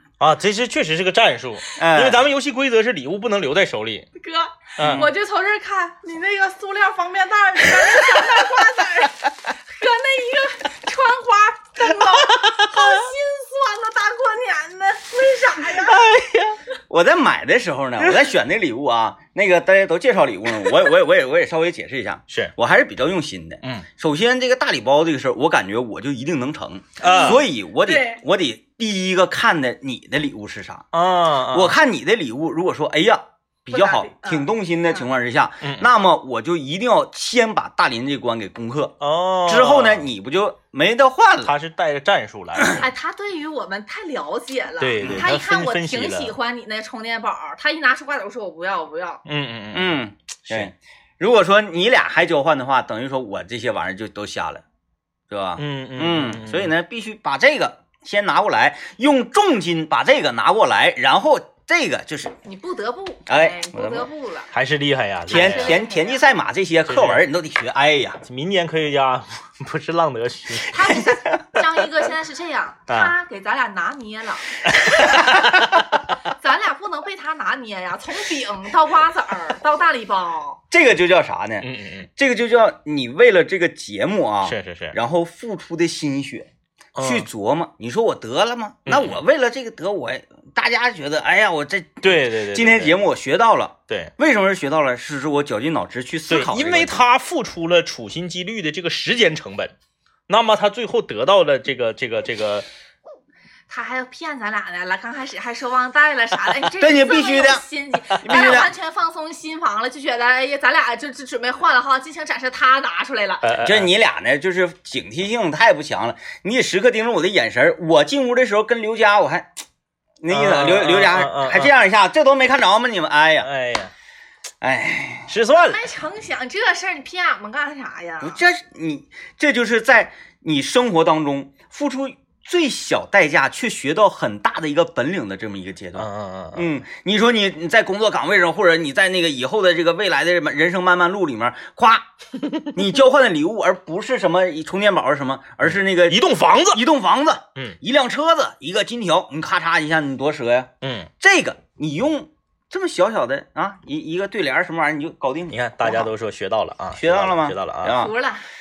啊，这是确实是个战术，呃，因为咱们游戏规则是礼物不能留在手里。 哥，哎嗯，我就从这儿看 你那个塑料方便袋儿，你那个小袋瓜子儿， 和那一个窗花灯笼，好心酸呐、大过年的，为啥呀？我在买的时 候呢，我在选那礼物啊，那个大家都介绍礼物呢，我也我也我也我也稍微解释一下，是，我还是比较用心的。嗯首先，这个大礼包这个事儿，我感觉我就一定能成，啊所以我得对我得第一个看的你的礼物是啥。啊啊，我看你的礼物，如果说哎呀比较好不咋地，嗯挺动心的情况之下，嗯那么我就一定要先把大林这关给攻克。哦，之后呢，你不就没得换了？他是带着战术来的， 哎，他对于我们太了解了。对对，他一看分我分析挺了喜，欢你那充电宝儿，他一拿出瓜子儿我说我不要，我不要。嗯嗯嗯，嗯，对是。如果说你俩还交换的话，等于说我这些玩意儿就都瞎了，对吧？嗯嗯，嗯，所以，呢，必须把这个先拿过来，用重金把这个拿过来，然后这个就是你不得不，哎你不得不了。还是厉害呀，田厉害呀田田忌赛马这些课文你都得学。哎呀，民间科学家 不是浪得虚名，他是张一哥现在是 这啊样，他给咱俩拿捏了，咱俩不能被他拿捏呀。从饼到瓜子儿到大礼包，这个就叫啥呢？嗯嗯这个就叫你为了这个节目啊嗯，，是是是，然后付出的心血。嗯去琢磨，你说我得了吗？那我为了这个得，我大家觉得，哎呀，我这对对对对，今天节目目我学到了，对。为什么是学到了？是是我绞尽脑汁去思对考，这因个为问题他付出了处心积虑的这个时间成本，那么他最后得到了这个这个这个，他还要骗咱俩呢。来，刚开始还说忘带了啥的，哎这这你这么必须的有心机，咱俩完全放松心房了，就觉得哎呀，咱俩就就准备换了哈，激情展示他拿出来了。呃，就是你俩呢，就是警惕性太不强了，你得时刻盯着我的眼神儿。我进屋的时候跟刘佳，我还那意思，嗯刘刘嗯嗯佳嗯还这样一下，这都没看着吗？你们，哎呃，呀，哎呀，哎，失算了。没成想这事儿，你屁俺们干啥呀？不这是你这就是在你生活当中付出最小代价，却学到很大的一个本领的这么一个阶嗯段。嗯嗯嗯，你说你你在工作岗位上，或者你在那个以后的这个未来的人生漫漫路里面，夸你交换的礼物，而不是什么充电宝儿什么，而是那个嗯，一栋房子。一栋房子，嗯一辆车子，一个金条，你咔嚓一下，你多折呀！嗯，这个你用这么小小的啊，一一个对联儿什么玩意儿，你就搞定。你看大家都说学到了啊，哦学到了吗学到了啊。啊，服了，